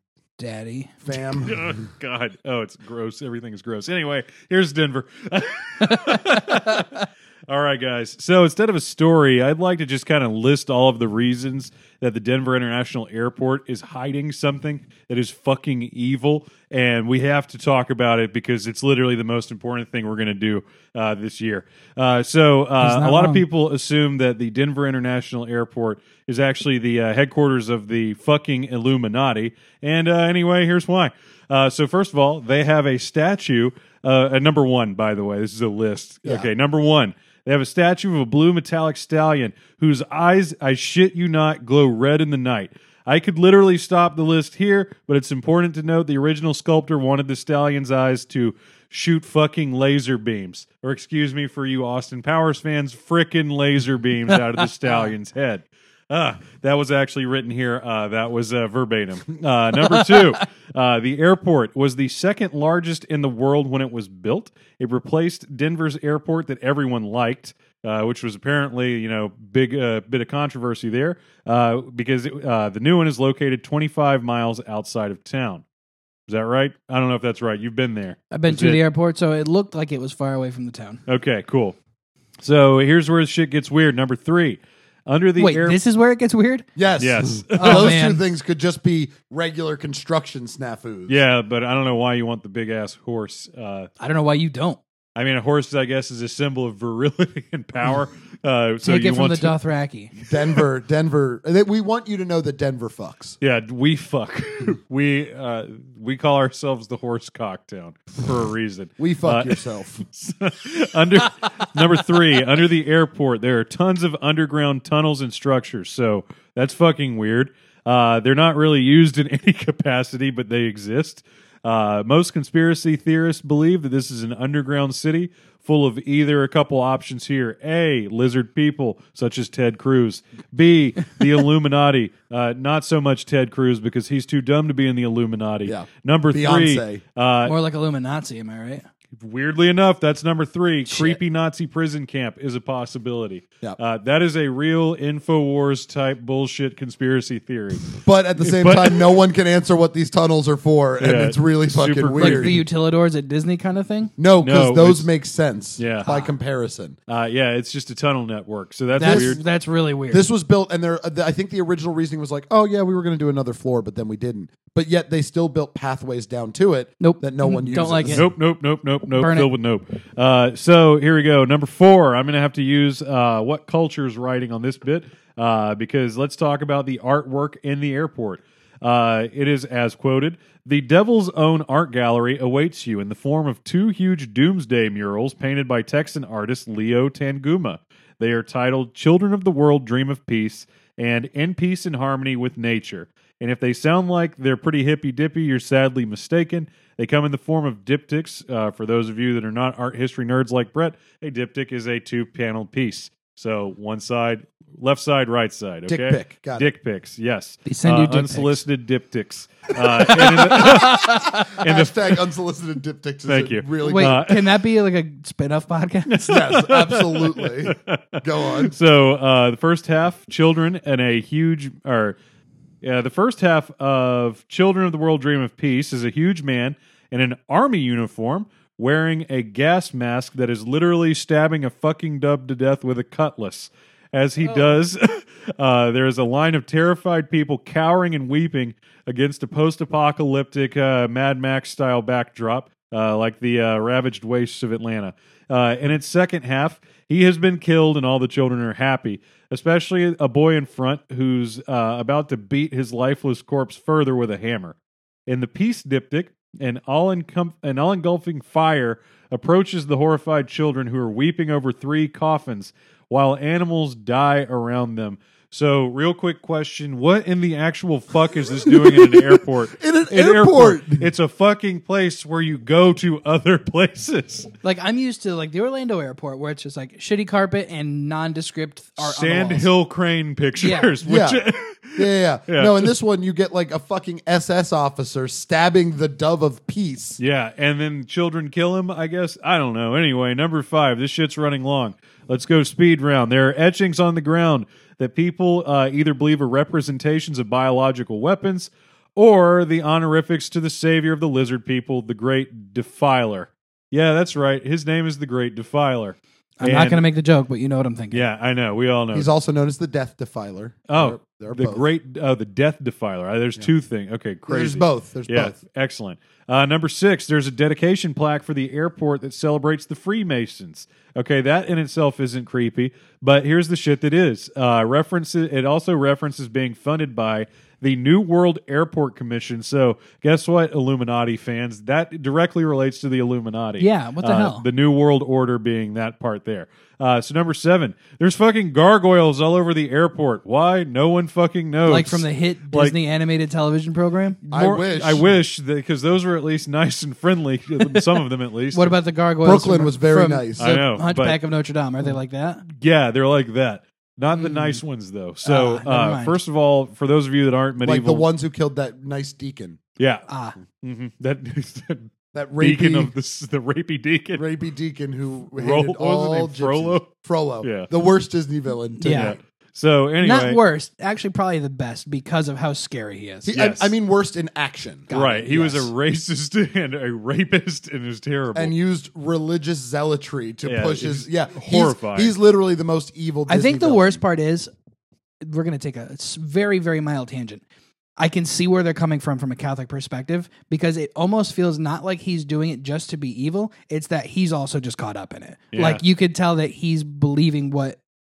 Daddy. fam. Oh, God. Oh, it's gross. Everything is gross. Anyway, here's Denver. all right, guys. So instead of a story, I'd like to just kind of list all of the reasons that the Denver International Airport is hiding something that is fucking evil. And we have to talk about it because it's literally the most important thing we're going to do uh, this year. Uh, so uh, He's a not lot of wrong. people people assume that the Denver International Airport is actually the uh, headquarters of the fucking Illuminati. And uh, anyway, here's why. Uh, so, first of all, they have a statue, uh, uh, number one, by the way. This is a list. Okay, number one. They have a statue of a blue metallic stallion whose eyes, I shit you not, glow red in the night. I could literally stop the list here, but it's important to note the original sculptor wanted the stallion's eyes to shoot fucking laser beams. Or excuse me for you Austin Powers fans, frickin' laser beams out of the stallion's head. Ah, that was actually written here. Uh, that was uh, verbatim. Uh, number two, uh, the airport was the second largest in the world when it was built. It replaced Denver's airport that everyone liked, uh, which was apparently you know big uh, bit of controversy there uh, because it, uh, the new one is located 25 miles outside of town. Is that right? I don't know if that's right. You've been there. I've been Is to it- the airport, so it looked like it was far away from the town. Okay, cool. So here's where shit gets weird. Number three, under the Wait, air. this is where it gets weird. yes, Uh, Yes. Oh, Those man. two things could just be regular construction snafus. yeah, but I don't know why you want the big ass horse. Uh, I don't know why you don't I mean, a horse, I guess, is a symbol of virility and power. Uh, so take you it from want the to, Dothraki. Denver, Denver. They- We want you to know that Denver fucks. Yeah, we fuck. we uh, we call ourselves the horse cocktown for a reason. We fuck Uh, yourself. under number three, under the airport, there are tons of underground tunnels and structures. So that's fucking weird. Uh, they're not really used in any capacity, but they exist. Uh, most conspiracy theorists believe that this is an underground city full of either a couple options here: a lizard people such as Ted Cruz, b the Illuminati. Uh, not so much Ted Cruz because he's too dumb to be in the Illuminati. Yeah. Number Beyonce. three, uh, More like Illuminati, am I right? Weirdly enough, that's number three. Creepy Nazi prison camp is a possibility. Yeah. Uh, that is a real Infowars type bullshit conspiracy theory. But at the same But- time, no one can answer what these tunnels are for, and Yeah, it's really fucking super weird. Like the utilidors at Disney kind of thing. No, because No, those it's- make sense Yeah. by comparison. uh, yeah, it's just a tunnel network. So that's, That's weird. that's really weird. This was built, and there, I think the original reasoning was like, oh, yeah, we were going to do another floor, but then we didn't. But yet they still built pathways down to it Nope. that no one uses. Don't like it. Nope, nope, nope, nope, nope. Burn it. Filled with nope. Uh, so here we go. Number four. I'm going to have to use uh, what culture's writing on this bit uh, because let's talk about the artwork in the airport. Uh, it is as quoted: "The Devil's Own art gallery awaits you in the form of two huge doomsday murals painted by Texan artist Leo Tanguma. They are titled "Children of the World Dream of Peace" and "In Peace and Harmony with Nature." And if they sound like they're pretty hippy dippy, you're sadly mistaken. They come in the form of diptychs. Uh, for those of you that are not art history nerds like Brett, a diptych is a two panel piece. So one side, left side, right side. Okay? Dick pic. Got it. dick pics. Yes. They send you Uh, dick pics. unsolicited diptychs. Uh, and in the, in the- Hashtag unsolicited diptychs. is Thank a you. Really Wait, Uh, can that be like a spin-off podcast? yes, absolutely. Go on. so uh, the first half, children and a huge or yeah, the first half of Children of the World Dream of Peace is a huge man in an army uniform wearing a gas mask that is literally stabbing a fucking dub to death with a cutlass. as he does. Uh, there is a line of terrified people cowering and weeping against a post apocalyptic uh, Mad Max style backdrop, uh, like the uh, ravaged wastes of Atlanta. Uh, in its second half, he has been killed, and all the children are happy, especially a boy in front who's uh, about to beat his lifeless corpse further with a hammer. In the peace diptych, an all an all engulfing fire approaches the horrified children who are weeping over three coffins while animals die around them. So, real quick question: What in the actual fuck is this doing in an airport? In an airport. it's a fucking place where you go to other places. Like I'm used to like the Orlando airport where it's just like shitty carpet and nondescript art. on Sand the walls. Hill Crane pictures. Yeah. Which, Yeah, yeah, yeah. Yeah. No, in this one, you get like a fucking SS officer stabbing the dove of peace. Yeah, and then children kill him, I guess. I don't know. Anyway, number five, this shit's running long. Let's go speed round. There are etchings on the ground that people uh, either believe are representations of biological weapons or the honorifics to the savior of the lizard people, the Great Defiler. Yeah, that's right. His name is the Great Defiler. I'm not And- going to make the joke, but you know what I'm thinking. Yeah, I know. We all know. He's also known as the Death Defiler. oh, They're- they're the both. Great, uh, the Death Defiler. Uh, There's two things. Okay, crazy. There's both. There's yeah, both. excellent. Uh, number six, there's a dedication plaque for the airport that celebrates the Freemasons. Okay, that in itself isn't creepy, but here's the shit that is. Uh, references. It also references being funded by the New World Airport Commission. So guess what, Illuminati fans? That directly relates to the Illuminati. Yeah, what the Uh, hell? The New World Order being that part there. Uh, so number seven, there's fucking gargoyles all over the airport. Why? No one fucking knows. Like from the hit Like- Disney animated television program. I More- wish. I wish because those were at least nice and friendly. some of them, at least. What about the gargoyles? Brooklyn from- was very from nice. the I know, Hunchback of Notre Dame. Are they like that? Yeah, they're like that. Not Hmm. the nice ones though. So, uh, Ah, never mind. first of all, for those of you that aren't medieval, like the ones who killed that nice deacon, yeah, Ah, hmm that, that that rapey deacon of the the rapey deacon. rapey deacon who hated Ro- what was his all name? gypsies. Frollo? Frollo, Yeah. the worst Disney villain. To Yeah. yeah, So anyway, not worst. Actually, probably the best because of how scary he is. he, Yes. I, I mean worst in action, right? He was yes. a racist and a rapist, and is terrible. and used religious zealotry to Yeah, push his. he's Yeah, he's- horrifying. He's, literally the most evil. I Disney think the villain. worst part is we're going to take a s- very very mild tangent. I can see where they're coming from from a Catholic perspective because it almost feels not like he's doing it just to be evil. It's that he's also just caught up in it. Yeah. Like you could tell that he's believing what